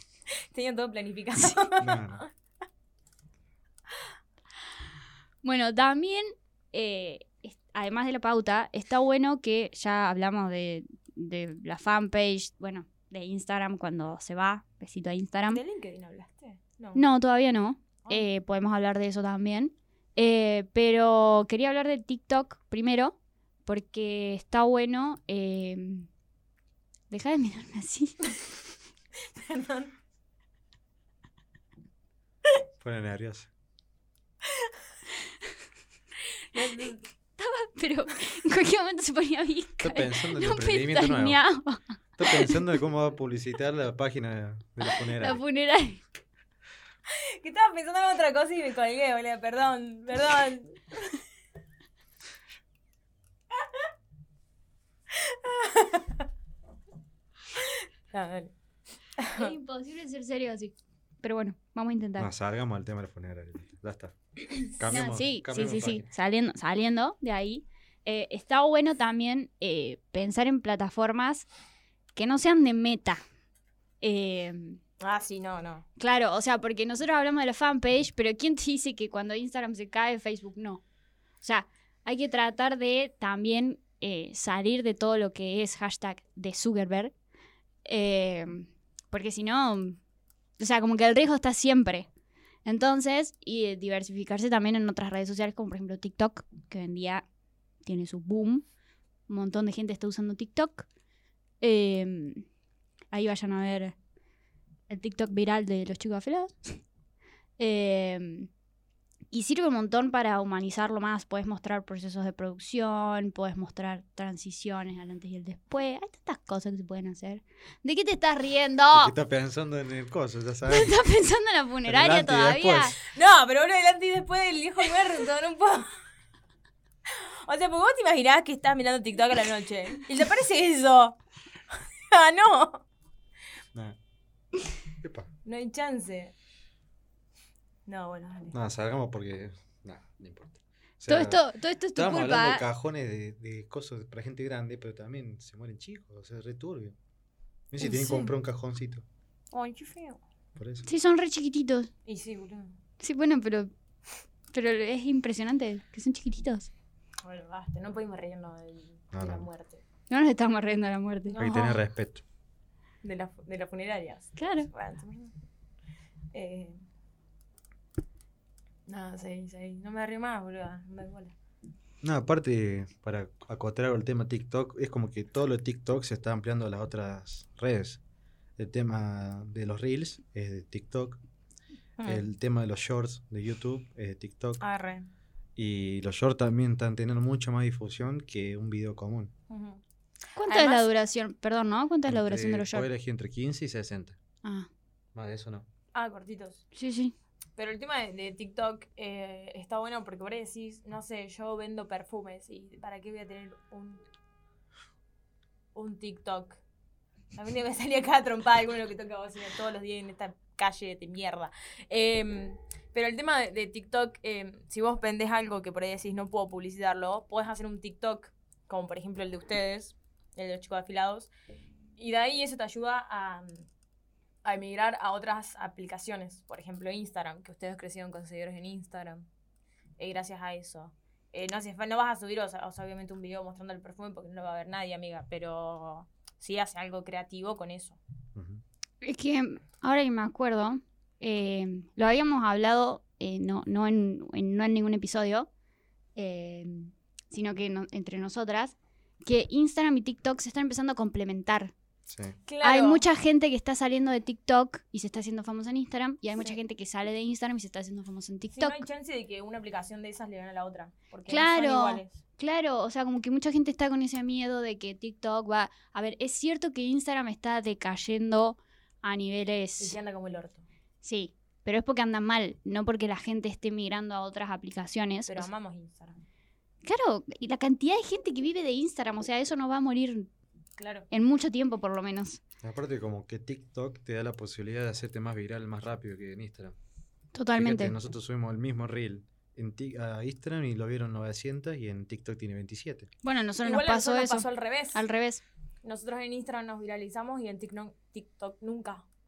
Tenía todo planificado. No, no. Bueno, también, eh, es- además de la pauta, está bueno que ya hablamos de, de la fanpage, bueno, de Instagram cuando se va. Besito a Instagram. ¿De LinkedIn hablaste? No. No, todavía no. Ah. Eh, podemos hablar de eso también. Eh, pero quería hablar de TikTok primero, porque está bueno. eh, Deja de mirarme así. Perdón. Pone nervioso. Pero en cualquier momento se ponía visca. Estoy pensando en el No emprendimiento nuevo. pestañeaba Estoy pensando en cómo va a publicitar la página de la la funeraria. funeraria. Que estaba pensando en otra cosa y me colgué, boludo. Perdón, perdón. Ah, dale. Es imposible ser serio así. Pero bueno, vamos a intentar. No, salgamos al tema de la funeraria. Ya está. Cambiemos, No, Ah, sí, sí, cambiemos sí, sí. página. Saliendo, saliendo de ahí. eh, está bueno también eh, pensar en plataformas que no sean de meta. Eh, Ah, sí, no, no. claro, o sea, porque nosotros hablamos de la fanpage, pero ¿quién te dice que cuando Instagram se cae, Facebook no? O sea, hay que tratar de también eh, salir de todo lo que es hashtag de Zuckerberg. eh, porque si no, o sea, como que el riesgo está siempre. Entonces, y eh, diversificarse también en otras redes sociales, como por ejemplo TikTok, que hoy en día tiene su boom. Un montón de gente está usando TikTok. Eh, ahí vayan a ver el TikTok viral de los chicos afilados. Eh, y sirve un montón para humanizarlo más. Puedes mostrar procesos de producción, puedes mostrar transiciones al antes y el después. Hay tantas cosas que se pueden hacer. ¿De qué te estás riendo? Y que está pensando en el coso, ya sabes. ¿Estás pensando en la En el funeraria antes y todavía? después. No, pero uno delante y después del viejo muerto, no puedo. O sea, porque vos te imaginás que estás mirando TikTok a la noche y te aparece eso. Ah, no. No. Epa. No hay chance. No, bueno, dale. No, salgamos porque. No, no importa. O sea, todo, esto, todo esto es tu Estábamos hablando culpa. de cajones de, de cosas para gente grande, pero también se mueren chicos, o sea, es returbio. No sé si Y tienen que sí. comprar un cajoncito, Ay, qué feo. por eso. ¿eh? Sí, son re chiquititos. Y sí, boludo. Sí, bueno, pero, pero es impresionante que son chiquititos. Bueno, basta, no podemos reírnos del- No, de la no. muerte. No nos estamos riendo a la muerte. No. Hay que tener respeto. De, la, de las funerarias. Claro. Bueno, entonces, eh, no, sí, sí. No me río más, boludo. No me bola. No, aparte, para acotar algo el tema TikTok, es como que todo lo de TikTok se está ampliando a las otras redes. El tema de los Reels es de TikTok, Mm. el tema de los Shorts de YouTube es de TikTok, Arre. y los Shorts también están teniendo mucha más difusión que un video común. Ujú. ¿Cuánta es la Además- duración? Perdón, ¿no? ¿Cuánta es la duración de Entre- los Puedo shorts? elegir entre 15 y 60. Ah, Más de eso no. Ah, cortitos. sí, sí. Pero el tema de, de TikTok eh, está bueno porque por ahí decís, no sé, yo vendo perfumes y ¿para qué voy a tener un, un TikTok? A mí me salía cada trompada alguno que toca bocina todos los días en esta calle de mierda. Em, pero el tema de, de TikTok, em, si vos vendés algo que por ahí decís no puedo publicitarlo, podés hacer un TikTok, como por ejemplo el de ustedes, el de los chicos afilados, y de ahí eso te ayuda a, a emigrar a otras aplicaciones, por ejemplo Instagram, que ustedes crecieron con seguidores en Instagram, eh, gracias a eso. eh, no, hace fa- no vas a subir, o sea, o sea, obviamente, un video mostrando el perfume porque no lo va a ver nadie, amiga, pero sí hace algo creativo con eso. Ujú. Es que ahora que me acuerdo, eh, lo habíamos hablado, eh, no, no, en, en- no en ningún episodio, eh, sino que no- entre nosotras, que Instagram y TikTok se están empezando a complementar. Sí. Claro. Hay mucha gente que está saliendo de TikTok y se está haciendo famosa en Instagram, y hay mucha Sí. gente que sale de Instagram y se está haciendo famosa en Sí, no TikTok. hay chance de que una aplicación de esas le gane a la otra. Porque Claro. no son iguales. Claro, o sea, como que mucha gente está con ese miedo de que TikTok va... A ver, es cierto que Instagram está decayendo a niveles... Y que anda como el orto. Sí, pero es porque andan mal, no porque la gente esté migrando a otras aplicaciones. Pero O sea, amamos Instagram. claro, y la cantidad de gente que vive de Instagram, o sea, eso no va a morir Claro. en mucho tiempo por lo menos. Aparte, como que TikTok te da la posibilidad de hacerte más viral más rápido que en Instagram. Totalmente. Fíjate, nosotros subimos el mismo reel en Tik- a Instagram y lo vieron 900 y en TikTok tiene 27. Bueno, a nosotros Igual a nos pasó nosotros eso. al revés. Al revés, Nosotros en Instagram nos viralizamos y en TikTok, TikTok nunca.